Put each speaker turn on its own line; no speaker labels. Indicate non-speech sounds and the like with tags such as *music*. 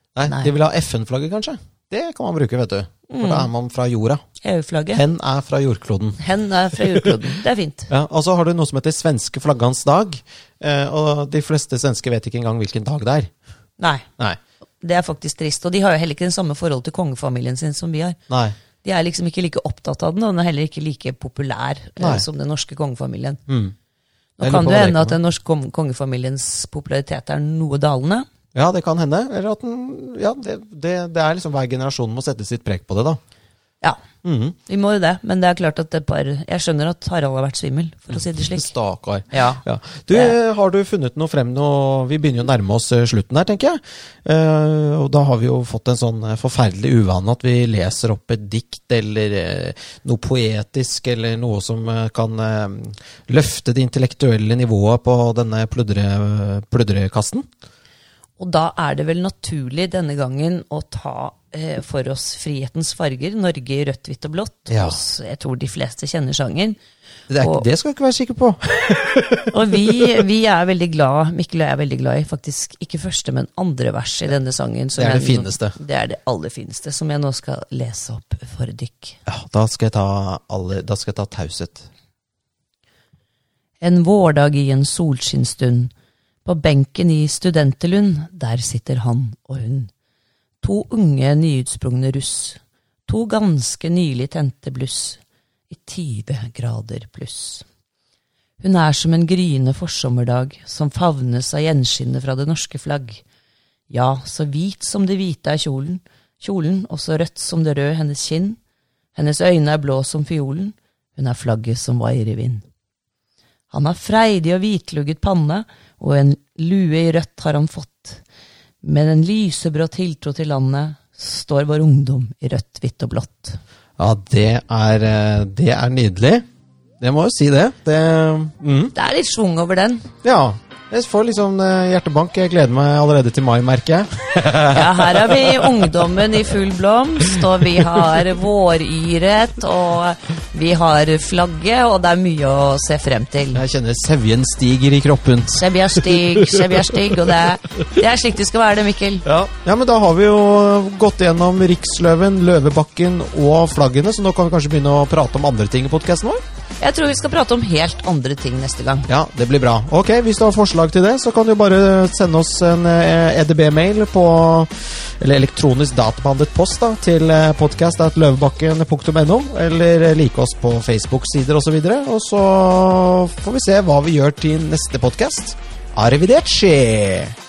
Nei,
Nei.
De vil ha FN-flagget, kanskje. Det kan man bruke, vet du. For da er man fra jorda.
EU-flagget.
Hen er fra jordkloden.
Hen er fra jordkloden. Det er fint.
Ja, og så har du noe som heter svenske flaggans dag. Eh, og de fleste svensker vet ikke engang hvilken dag det er.
Nei,
Nei.
det er faktisk trist. Og de har jo heller ikke den samme forhold til kongefamilien sin som vi har.
Nei.
De er liksom ikke like opptatt av den, og den er heller ikke like populær eh,
Nei. Mm.
som den norske kongefamilien. Nå
Jeg lurer
kan
på hva
det
det
hende
kommer.
at den norske kong- kongefamiliens popularitet er noe dalende.
Ja, det kan hende. Eller at den Ja, det, det, det er liksom hver generasjon må sette sitt preg på det, da.
Ja,
Mm-hmm.
vi må jo det. Men det er klart at det par, jeg skjønner at Harald har vært svimmel, for å si det slik.
*laughs* Stakkar.
Ja.
Ja. Du, eh,
Det-
har du funnet noe frem noe Vi begynner jo å nærme oss eh, slutten her, tenker jeg. Eh, og da har vi jo fått en sånn eh, forferdelig uvane at vi leser opp et dikt eller eh, noe poetisk eller noe som eh, kan eh, løfte det intellektuelle nivået på denne pludre, pludrekasten.
Og da er det vel naturlig denne gangen å ta eh, for oss Frihetens farger, Norge i rødt, hvitt og blått.
Ja.
Og s- jeg tror de fleste kjenner sangen.
Det, er, ikke-
Og-
det skal du ikke være sikker på.
Og vi, vi er veldig glad, Mikkel og jeg er veldig glad i faktisk ikke første, men andre vers i denne sangen. som
Det er
jeg
det
nå-
fineste.
Det er det aller fineste, som jeg nå skal lese opp for dykk.
Ja, da skal jeg ta, alle, da skal jeg ta taushet.
En vårdag i en solskinnsstund. På benken i studentelund, der sitter han og hun. To unge nyutsprungne russ. To ganske nylig tente bluss. I 20 grader pluss. Hun er som en gryende forsommerdag som favnes av gjenskinnet fra det norske flagg. Ja, så hvit som det hvite er kjolen, kjolen, og så rødt som det røde hennes kinn. Hennes øyne er blå som fiolen, hun er flagget som vaier i vind. Han har freidig og hvitlugget panne, og en lue i rødt har han fått. Med en lysebrå tiltro til landet står vår ungdom i rødt, hvitt og blått.
Ja, det er, eh, det er nydelig. Jeg må jo si det. det mm.
Det er litt schwung over den.
Ja. Jeg får liksom eh, hjertebank. Jeg gleder meg allerede til mai, merker jeg.
Ja, her har vi ungdommen i full blomst, og vi har våryret, og vi har flagget, og det er mye å se frem til.
Jeg kjenner sevjen stiger i kroppens.
Sebbi er stygg, Sebbi er stygg, og det er, det er slik det skal være det, Mikkel.
Ja. ja, men da har vi jo gått gjennom Riksløven, Løvebakken og flaggene, så nå kan vi kanskje begynne å prate om andre ting i podkasten vår?
Jeg tror vi skal prate om helt andre ting neste gang.
Ja, det blir bra. Ok, Hvis du har forslag til det, så kan du bare sende oss en eh, EDB-mail på Eller elektronisk databehandlet post da, til eh, podcast.løvebakken.no, eller eh, like oss på Facebook-sider osv. Og så får vi se hva vi gjør til neste podkast. Arrivederci!